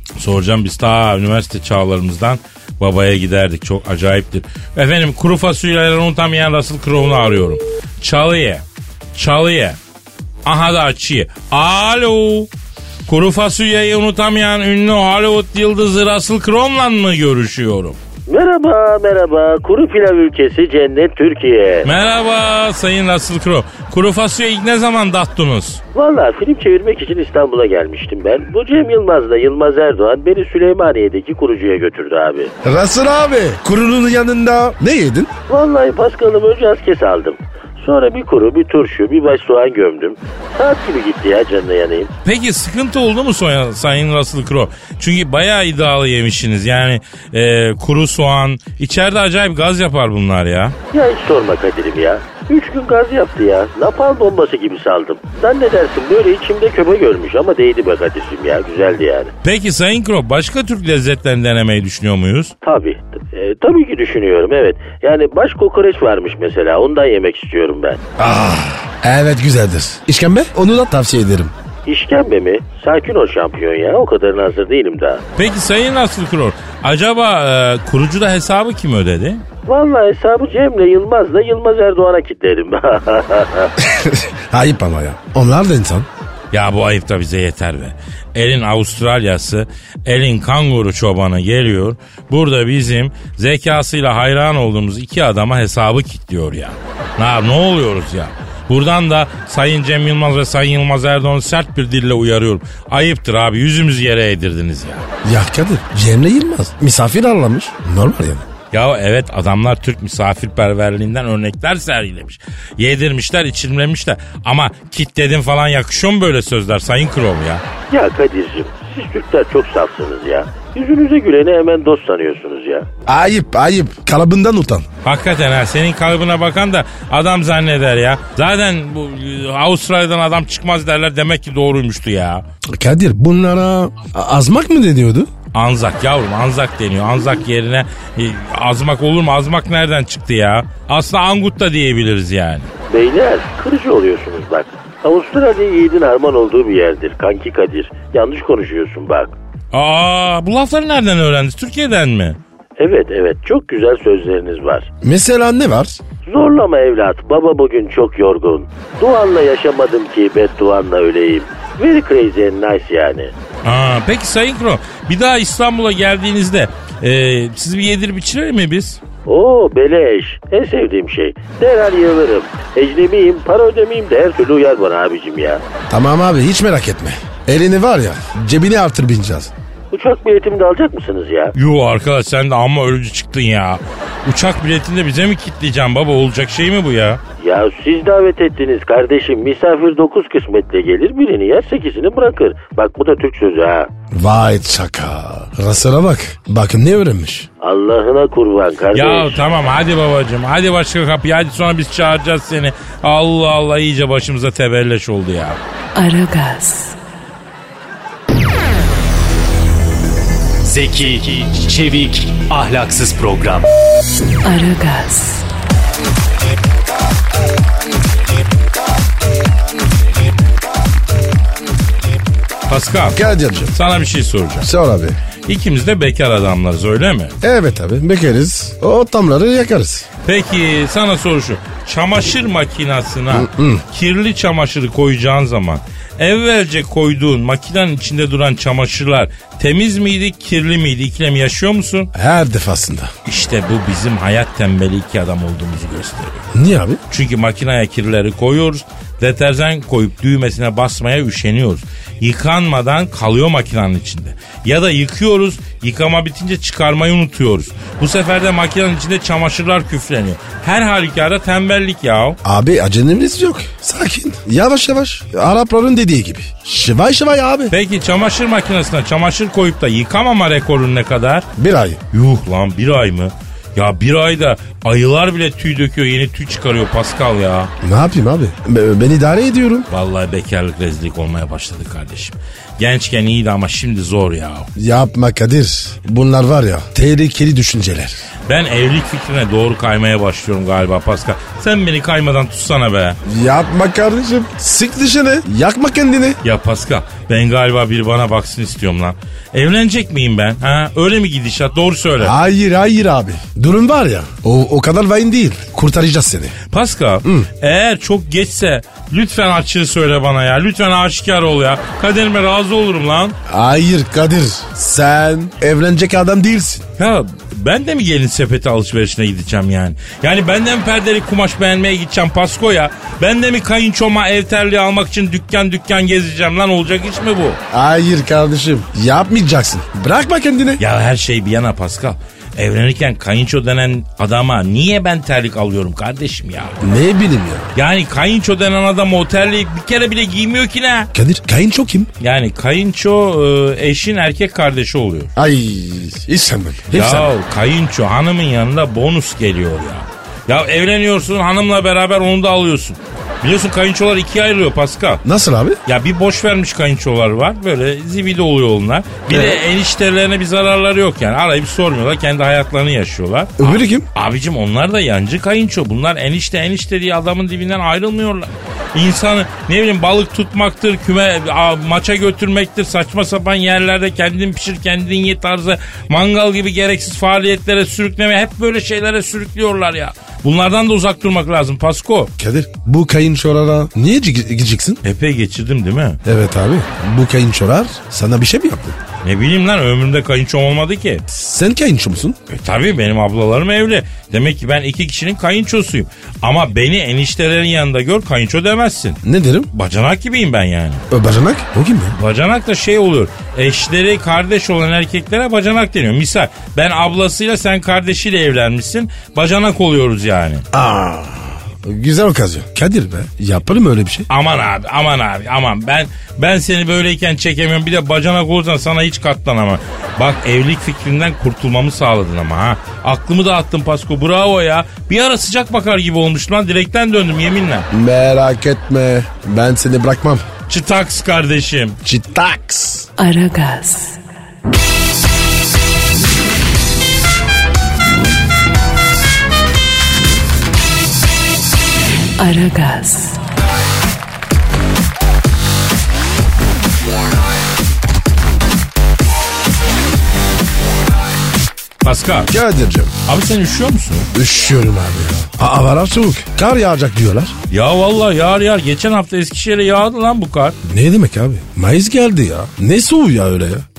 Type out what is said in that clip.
Soracağım biz ta üniversite çağlarımızdan babaya giderdik. Çok acayiptir. Efendim kuru fasulyeleri unutamayan Russell Crowe'nu arıyorum. Çalıya. Çalıya. Aha da açıyı. Alo. Kuru fasulyeyi unutamayan ünlü Hollywood yıldızı Russell Crowe'la mı görüşüyorum? Merhaba merhaba kuru pilav ülkesi cennet Türkiye. Merhaba Sayın Russell Crowe. Kuru fasulye ilk ne zaman tattınız? Valla film çevirmek için İstanbul'a gelmiştim ben. Bu Cem Yılmaz'la Yılmaz Erdoğan beni Süleymaniye'deki kurucuya götürdü abi. Russell abi. Kurunun yanında ne yedin? Vallahi Paskal'ım önce az kes aldım. Sonra bir kuru, bir turşu, bir baş soğan gömdüm. Saat gibi gitti ya canına yanayım. Peki sıkıntı oldu mu soya- Sayın Russell Crowe? Çünkü bayağı iddialı yemişsiniz. Yani e, kuru soğan. içeride acayip gaz yapar bunlar ya. Ya hiç sorma Kadir'im ya. Üç gün gaz yaptı ya. Napalm bombası gibi saldım. Zannedersin böyle içimde köpe görmüş ama değdi be Kadir'cim ya. Güzeldi yani. Peki Sayın Crowe başka Türk lezzetlerini denemeyi düşünüyor muyuz? Tabii. E, tabii ki düşünüyorum evet. Yani baş kokoreç varmış mesela ondan yemek istiyorum ben. Evet güzeldir. İşkembe? Onu da tavsiye ederim. İşkembe mi? Sakin ol şampiyon ya o kadarına hazır değilim daha. Peki Sayın Russell Crowe acaba e, kurucu da hesabı kim ödedi? Vallahi hesabı Cem'le Yılmaz'la Yılmaz Erdoğan'a kilitlerim. Ayıp ama ya. Onlar da insan. Ya bu ayıp da bize yeter be. Elin Avustralyası, elin kanguru çobanı geliyor. Burada bizim zekasıyla hayran olduğumuz iki adama hesabı kilitliyor ya. Na, ne oluyoruz ya? Buradan da Sayın Cem Yılmaz ve Sayın Yılmaz Erdoğan'ı sert bir dille uyarıyorum. Ayıptır abi yüzümüzü yere eğdirdiniz ya. Ya Kadir Cemre Yılmaz misafir ağırlamış. Normal yani. Ya evet adamlar Türk misafirperverliğinden örnekler sergilemiş. Yedirmişler, içirmemişler. Ama kitledin falan yakışıyor mu böyle sözler Sayın Krom ya? ya Kadir'cim siz Türkler çok safsınız ya. Yüzünüze güleni hemen dost sanıyorsunuz ya. Ayıp ayıp. Kalabından utan. Hakikaten ha senin kalıbına bakan da adam zanneder ya. Zaten bu e, Avustralya'dan adam çıkmaz derler demek ki doğruymuştu ya. Kadir bunlara a- azmak mı deniyordu? Anzak yavrum anzak deniyor. Anzak yerine e, azmak olur mu? Azmak nereden çıktı ya? Aslında angut da diyebiliriz yani. Beyler kırıcı oluyorsunuz bak. Avustralya yiğidin harman olduğu bir yerdir kanki Kadir. Yanlış konuşuyorsun bak. Aa bu lafları nereden öğrendiniz? Türkiye'den mi? Evet evet çok güzel sözleriniz var. Mesela ne var? Zorlama evlat baba bugün çok yorgun. Duanla yaşamadım ki bedduanla öleyim. Very crazy and nice yani. Aa, peki Sayın Krom bir daha İstanbul'a geldiğinizde e, sizi bir yedirip içirir mi biz? Oo beleş en sevdiğim şey. Derhal yığılırım. Ecnemiyim para ödemeyeyim de her türlü uyar bana abicim ya. Tamam abi hiç merak etme. Elini var ya cebini artır bineceğiz. Uçak biletimi de alacak mısınız ya? Yuh arkadaş sen de amma ölücü çıktın ya. Uçak biletini de bize mi kitleyeceksin baba? Olacak şey mi bu ya? Ya siz davet ettiniz kardeşim. Misafir dokuz kısmetle gelir birini yer sekizini bırakır. Bak bu da Türk sözü ha. Vay çaka. Rasına bak. Bakın ne öğrenmiş. Allah'ına kurban kardeş. Ya tamam hadi babacığım. Hadi başka kapıya. Hadi sonra biz çağıracağız seni. Allah Allah iyice başımıza tebelleş oldu ya. Aragaz, Zeki, çevik, ahlaksız program. Aragaz, Pascal Gel canım. sana bir şey soracağım. Sor abi. İkimiz de bekar adamlarız öyle mi? Evet abi bekleriz. O otamları yakarız. Peki sana soru şu. Çamaşır makinesine kirli çamaşırı koyacağın zaman evvelce koyduğun makinenin içinde duran çamaşırlar temiz miydi kirli miydi ikilem yaşıyor musun? Her defasında. İşte bu bizim hayat tembeli iki adam olduğumuzu gösteriyor. Niye abi? Çünkü makineye kirleri koyuyoruz. Deterjan koyup düğmesine basmaya üşeniyoruz. Yıkanmadan kalıyor makinenin içinde. Ya da yıkıyoruz, yıkama bitince çıkarmayı unutuyoruz. Bu sefer de makinenin içinde çamaşırlar küfleniyor. Her halükarda tembellik ya. Abi acelemiz yok. Sakin. Yavaş yavaş. Arapların dediği gibi. Şıvay şıvay abi. Peki çamaşır makinesine çamaşır koyup da yıkamama rekorun ne kadar? Bir ay. Yuh lan bir ay mı? Ya bir ayda ayılar bile tüy döküyor yeni tüy çıkarıyor Pascal ya. Ne yapayım abi? Be- ben idare ediyorum. Vallahi bekarlık rezillik olmaya başladı kardeşim. Gençken iyiydi ama şimdi zor ya. Yapma Kadir. Bunlar var ya tehlikeli düşünceler. Ben evlilik fikrine doğru kaymaya başlıyorum galiba Pascal. Sen beni kaymadan tutsana be. Yapma kardeşim. Sık dışını. Yakma kendini. Ya Pascal ben galiba biri bana baksın istiyorum lan. Evlenecek miyim ben? Ha öyle mi gidişat doğru söyle. Hayır hayır abi. Durum var ya. O, o kadar vahim değil. Kurtaracağız seni. Pascal eğer çok geçse lütfen açığı söyle bana ya. Lütfen aşikar ol ya. Kaderime razı olurum lan. Hayır Kadir. Sen evlenecek adam değilsin. Ya ben de mi gelin sepeti alışverişine gideceğim yani? Yani benden mi perdeli kumaş beğenmeye gideceğim Pasko'ya? Ben de mi kayınçoma ev terliği almak için dükkan dükkan gezeceğim lan? Olacak iş mi bu? Hayır kardeşim. Yapmayacaksın. Bırakma kendini. Ya her şey bir yana Pascal. Evlenirken kayınço denen adama niye ben terlik alıyorum kardeşim ya? Ne bileyim ya. Yani kayınço denen adam o terliği bir kere bile giymiyor ki ne? Kadir kayınço kim? Yani kayınço e, eşin erkek kardeşi oluyor. Ay hiç sanmam. Hiç Ya sanmam. kayınço hanımın yanında bonus geliyor ya. Ya evleniyorsun hanımla beraber onu da alıyorsun. Biliyorsun kayınçolar ikiye ayrılıyor Pascal. Nasıl abi? Ya bir boş vermiş kayınçolar var. Böyle zibidi oluyor onlar. Bir de eniştelerine bir zararları yok yani. Arayıp sormuyorlar. Kendi hayatlarını yaşıyorlar. Öbürü kim? Abicim onlar da yancı kayınço. Bunlar enişte enişte diye adamın dibinden ayrılmıyorlar. İnsanı ne bileyim balık tutmaktır, küme a- maça götürmektir, saçma sapan yerlerde kendin pişir kendin ye tarzı mangal gibi gereksiz faaliyetlere sürükleme hep böyle şeylere sürüklüyorlar ya. Bunlardan da uzak durmak lazım Pasko. Kadir bu kayınçolara niye gi- gideceksin? Epey geçirdim değil mi? Evet abi. Bu kayınçolar sana bir şey mi yaptı? Ne bileyim lan ömrümde kayınçom olmadı ki. Sen kayınço musun? E tabii benim ablalarım evli. Demek ki ben iki kişinin kayınçosuyum. Ama beni eniştelerin yanında gör kayınço demezsin. Ne derim? Bacanak gibiyim ben yani. Ö, Bacanak? O kim ya? Bacanak da şey oluyor. Eşleri kardeş olan erkeklere bacanak deniyor. Misal ben ablasıyla sen kardeşiyle evlenmişsin. Bacanak oluyoruz yani. Aa, güzel okazyon. Kadir be yaparım öyle bir şey. Aman abi aman abi aman ben ben seni böyleyken çekemiyorum. Bir de bacanak olursan sana hiç katlanamam. Bak evlilik fikrinden kurtulmamı sağladın ama ha. Aklımı da attın Pasko bravo ya. Bir ara sıcak bakar gibi olmuş lan direkten döndüm yeminle. Merak etme ben seni bırakmam. Çıtaks kardeşim. Çitaks. Aragaz, Aragaz, Pascal Kadir'cim abi sen üşüyor musun? üşüyorum abi ya. Aa var soğuk. Kar yağacak diyorlar. Ya vallahi yağar yağar. Geçen hafta Eskişehir'e yağdı lan bu kar. Ne demek abi? Mayıs geldi ya. Ne soğuğu ya öyle ya?